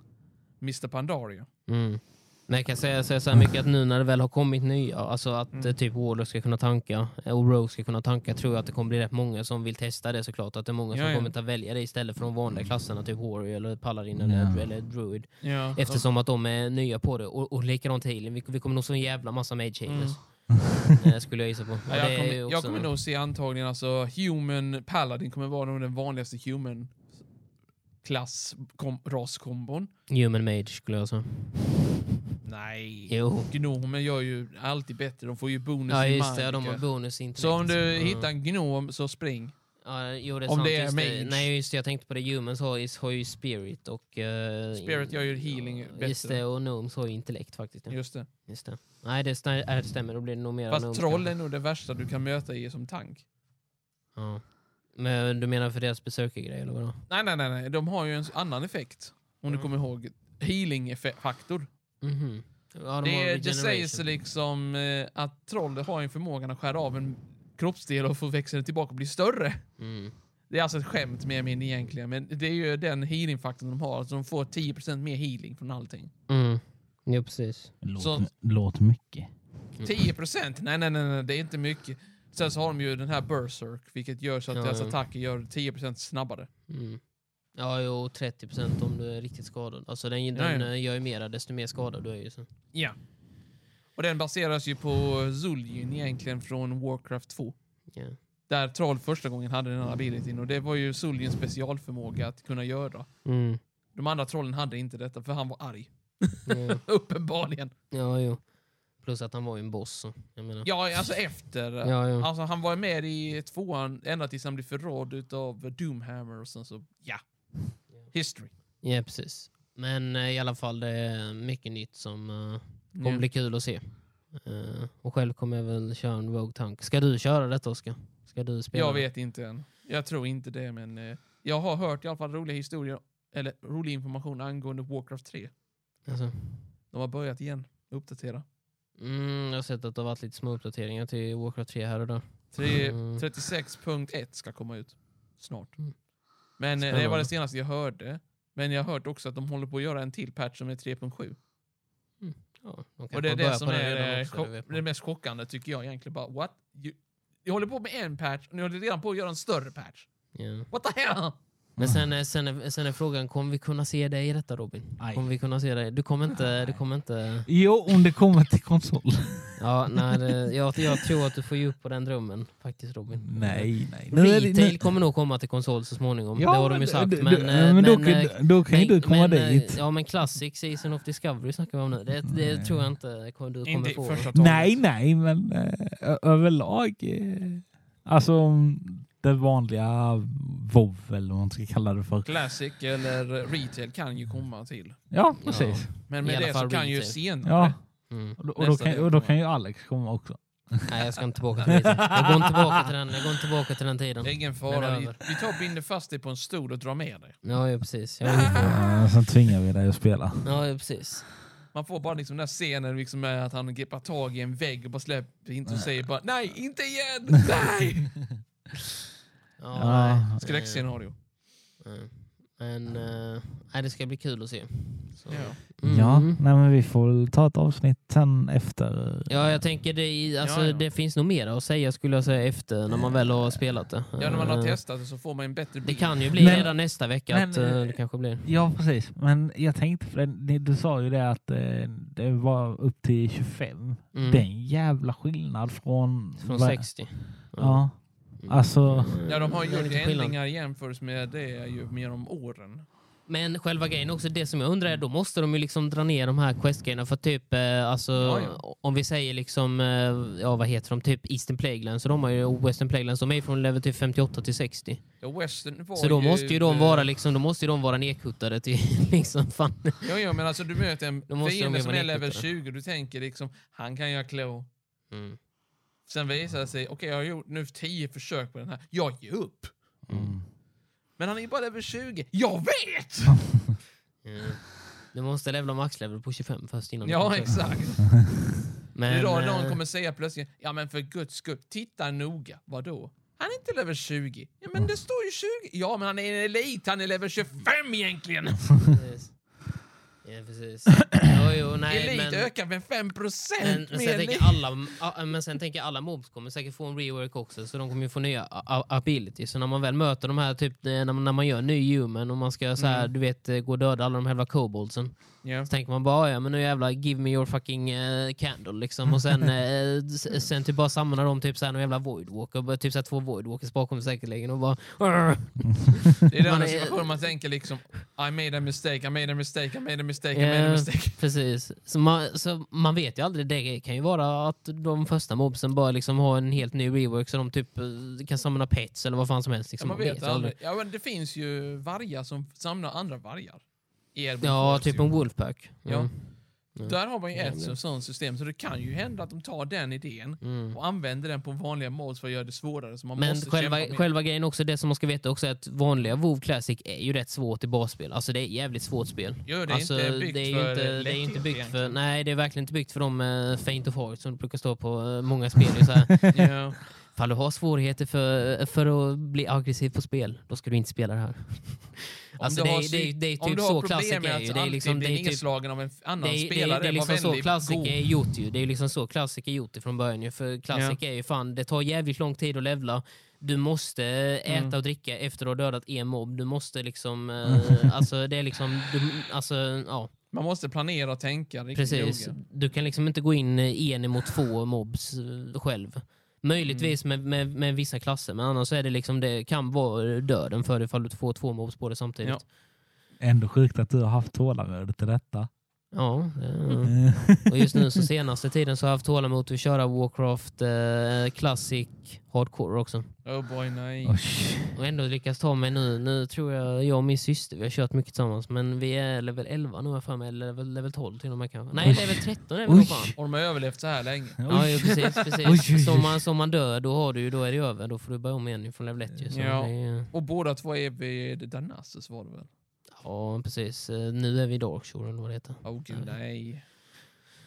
Mr Pandaria. Mm. Men jag kan säga, säga så här mycket att nu när det väl har kommit nya, alltså att Mm. eh, typ Warlock ska kunna tanka eh, och Rogue ska kunna tanka, tror jag att det kommer bli rätt många som vill testa det såklart. Att det är många som Ja, Mm. ja. kommer att välja det istället för de vanliga klasserna, typ Warrior eller Paladin eller, Ja. eller Druid. Ja. Eftersom att de är nya på det. Och, och likadant healing, vi, vi kommer nog se en jävla massa mage healers. eh, skulle jag gissa på. Och Mm. Ja, det är jag, ju kommer, jag också- kommer nog se antagligen alltså Human Paladin kommer vara nog den vanligaste Human klass kom, raskombon. Human mage skulle jag säga. Nej. Jo. Gnomer gör ju alltid bättre. De får ju bonus Ja i just det, ja, de har magica. bonus inte. Så om du hittar en gnom så spring. Ja, jo, det är Om sant. det är just mage. Nej, just det. Jag tänkte på det. Humans har, is- har ju spirit och... eh, Spirit gör ju healing Just bättre. det, och gnomes har ju intellekt faktiskt. Ja. Just det. Just det. Nej, det, stä- äh, det stämmer. Då blir det nog mer Fast gnomes troll kanske. är nog det värsta du kan möta i som tank. Ja. Men du menar för deras besökargrej eller vadå? Nej, nej, nej, nej. De har ju en s- annan effekt. Om Mm. du kommer ihåg. Healing-faktor. Mhm. Ja, de har Det, det regeneration. sägs liksom eh, att troll har en förmågan att skära av en kroppsdel och få växa den tillbaka och bli större. Mm. Det är alltså ett skämt mer min egentligen, men det är ju den healing-faktorn de har. Så de får 10% mer healing från allting. Mm. Jo, precis. Låt, Så- låt mycket. Mm. 10%? Nej, nej, nej, nej, det är inte mycket. Sen så har de ju den här berserk, vilket gör så att Ja, deras ja. attacker gör 10% snabbare. Mm. Ja, jo, 30% om du är riktigt skadad. Alltså den, Ja, ja. den eh, gör ju mera desto mer skadad du är ju. Så. Ja. Och den baseras ju på Zul'jin egentligen från Warcraft 2. Ja. Där troll första gången hade den här abilityn och det var ju Zul'jins specialförmåga att kunna göra. Mm. De andra trollen hade inte detta för han var arg. Ja. Uppenbarligen. ja, jo. Plus att han var ju en boss. Så. Jag menar. Ja, alltså efter. Ja, ja. Alltså han var med i tvåan ända tills han blev förrådd utav Doomhammer och sen så, ja. History. ja, precis. Men eh, i alla fall, det är mycket nytt som eh, kommer bli kul att se. Eh, och själv kommer jag väl köra en Rogue Tank. Ska du köra detta, Oskar? Ska du spela? Jag det? vet inte än. Jag tror inte det, men eh, jag har hört i alla fall roliga historier, eller rolig information angående Warcraft 3. Alltså. De har börjat igen, uppdatera. Mm, jag har sett att det har varit lite små uppdateringar till Warcraft 3 här och där. Tre- Mm. 36.1 ska komma ut snart. Mm. Men eh, det var Spännande. det senaste jag hörde. Men jag har hört också att de håller på att göra en till patch som är 3.7. Ja, de Och kanske det är har det börjat som på den är redan eh, också, det chock- vet man. det mest chockande tycker jag egentligen. Bara, what? You, jag håller på med en patch och ni håller redan på att göra en större patch. Ja. What the hell? Men sen, är- sen, är, sen är frågan, kommer vi kunna se dig i detta Robin? Nej. Kommer vi kunna se dig? Du kommer inte... Du kommer inte Jo, om det kommer till konsol. ja, nej, det, jag, jag tror att du får ge upp på den drömmen faktiskt Robin. nej, nej. Retail kommer nog komma till konsol så småningom, det har de ju sagt. d- d- Men, eh, men, då, men, eh, kan, då kan ju men- du komma men, eh, dit. Ja men Classic Season of Discovery snackar vi om nu. Det, det tror jag inte kom- du kommer Inte i få. första taget. Nej, nej, men eh, överlag. Eh, alltså det vanliga WoW eller vad man ska kalla det för. Classic eller retail kan ju komma till. Ja, precis. Men I med alla det fall så kan ju retail. senare. Ja. Mm. Och, då, och, då Nästa kan, del och då kommer. kan ju Alex komma också. Nej jag ska inte tillbaka till det. Jag går inte tillbaka till den, jag går inte tillbaka till den tiden. Det är ingen Men det är fara. Vi, över. vi tar och binder fast dig på en stol och drar med dig. Ja ja, precis. Jag vill inte- Uh, sen tvingar vi dig att spela. ja ja, precis. Man får bara liksom den där scenen liksom med att han greppar tag i en vägg och bara släpper inte och säger bara nej, inte igen, nej! Ja, Ja. nej. Skräckscenario. Nej. Men eh, nej, det ska bli kul att se. Så. Ja. Mm. Ja, nej, men vi får väl ta ett avsnitt sen efter. Ja, jag tänker det, i- alltså, Ja, ja. det finns nog mer att säga skulle jag säga efter när man väl har spelat det. Ja, när man har Eh, testat det så får man en bättre Det bild. kan ju bli Men- redan nästa vecka men, att eh, eh, det kanske blir. Ja, precis. Men jag tänkte, för det, ni- du sa ju det att eh, det var upp till 25. Mm. Det är en jävla skillnad från... Från vad- 60. Ja, alltså... Ja, de har Det är gjort lite skillnad. ändringar jämfört med det ju genom åren. Men själva grejen också, det som jag undrar är, då måste de ju liksom dra ner de här questgrejerna för typ, eh, alltså, Ja, ja. om vi säger liksom, eh, ja vad heter de, typ Eastern Plaguelands, så de har ju och Western Plaguelands, de är ju från level typ 58 till 60. Ja, Western var Så då måste ju de eh, vara liksom, då måste ju de vara nedkuttade till liksom fan. Ja, ja, men alltså du möter en Då måste de fiende ju som vara är level nedklippta. 20 du tänker liksom, han kan göra klå. Mm. Sen visar det sig, okej jag har gjort nu 10 försök på den här, jag ger upp. Mm. Men han är ju bara level 20. Jag vet! Du måste levla maxlevel på 25 först innan du kan Ja, köra. exakt. Det Men, är då eh, någon kommer säga plötsligt, ja men för guds skull, titta noga. Vadå? Han är inte level 20. Ja Mm. men det står ju 20. Ja men han är en elit, han är level 25 egentligen. precis. Ja, precis. Jo, jo, nej, elit men, ökar med 5 men, procent. sen tänker alla, a- men sen tänker jag alla mobs kommer säkert få en rework också, så de kommer ju få nya a- a- abilities. Så när man väl möter de här, typ eh, när man, när man gör ny human och man ska så här, du vet, eh, gå och döda alla de här jävla koboldsen. Ja. Så tänker man bara, ja men nu jävlar, give me your fucking eh, candle liksom. Och sen, eh, s- sen typ bara samlar de typ såhär någon jävla voidwalker, bara typ såhär två voidwalkers bakom säkerligen och bara... Det är Man den är- situationen man tänker liksom, I made a mistake, I made a mistake, I made a mistake. make a many Eh, mistake. Precis. Så man, så man vet ju aldrig. Det kan ju vara att de första mobsen bara liksom har en helt ny rework så de typ eh, kan samla pets eller vad fan som helst. Ja, Liksom. man vet ju aldrig. Ja, men det finns ju vargar som samlar andra vargar. I Elden Ja, Forest typ ju. en wolfpack. Ja. Ja. Där har man ju Ja, ett det- sånt- sånt system, så det kan ju hända att de tar den idén Mm. och använder den på vanliga mods för att göra det svårare. Så man Men måste själva, kämpa med. själva grejen också, det som man ska veta också är att vanliga WoW Classic är ju rätt svårt i basspel. Alltså det är ett jävligt svårt spel. Jo, det är alltså, inte byggt det är ju för inte, det är lätthet inte byggt för, egentligen. Nej, det är verkligen inte byggt för de uh, faint of heart som det brukar stå på eh, många spel. Det är Så här, Ja. Ifall du har svårigheter för, för att bli aggressiv på spel, då ska du inte spela det här. alltså du det, har är- sy- det, är- det är Om typ du har så problem Classic med är att ju. Det är alltid liksom, det bli är typ, nedslagen av en f- annan det är, det, spelare, är, det är liksom var så vänlig, Classic god. är gjort ju. Det är liksom så Classic är gjort från början ju. För Classic är ju fan, det tar jävligt lång tid att levla. Du måste äta Mm. och dricka efter att ha dödat en mob. Du måste liksom, Mm. eh, alltså det är liksom, du, alltså ja, Man måste planera och tänka riktigt precis. noga. Du kan liksom inte gå in eh, en emot två mobs eh, själv. Möjligtvis Mm. med, med, med vissa klasser, men annars är det liksom, det kan vara döden för dig ifall du får två mobs på dig samtidigt. Ja. Ja, Ändå sjukt att du har haft tålamod till detta. det- eh, Och just nu så senaste tiden så har jag haft tålamod att köra Warcraft eh, Classic Hardcore också. Oh boy, nej. Oj. Och ändå lyckats ta mig nu. Nu tror jag, jag och min syster, vi har kört mycket tillsammans, men vi är level 11 nu har jag för mig, eller level, level 12 till och med kanske. Nej, Oj. level 13 är vi Oj. nog fan. Har de överlevt så här länge? Ja, ju, precis. Oj, oj, oj. precis. Så om man, så om man dör, då, har du, ju- då är det över. Då får du börja om igen från level 1. Ju. Så Ja. det är, Och båda två är vid Danassus var det väl? ja, precis. Eh, Nu är vi i Darkshore, eller vad det heter. Åh Oh, gud, Mm. nej.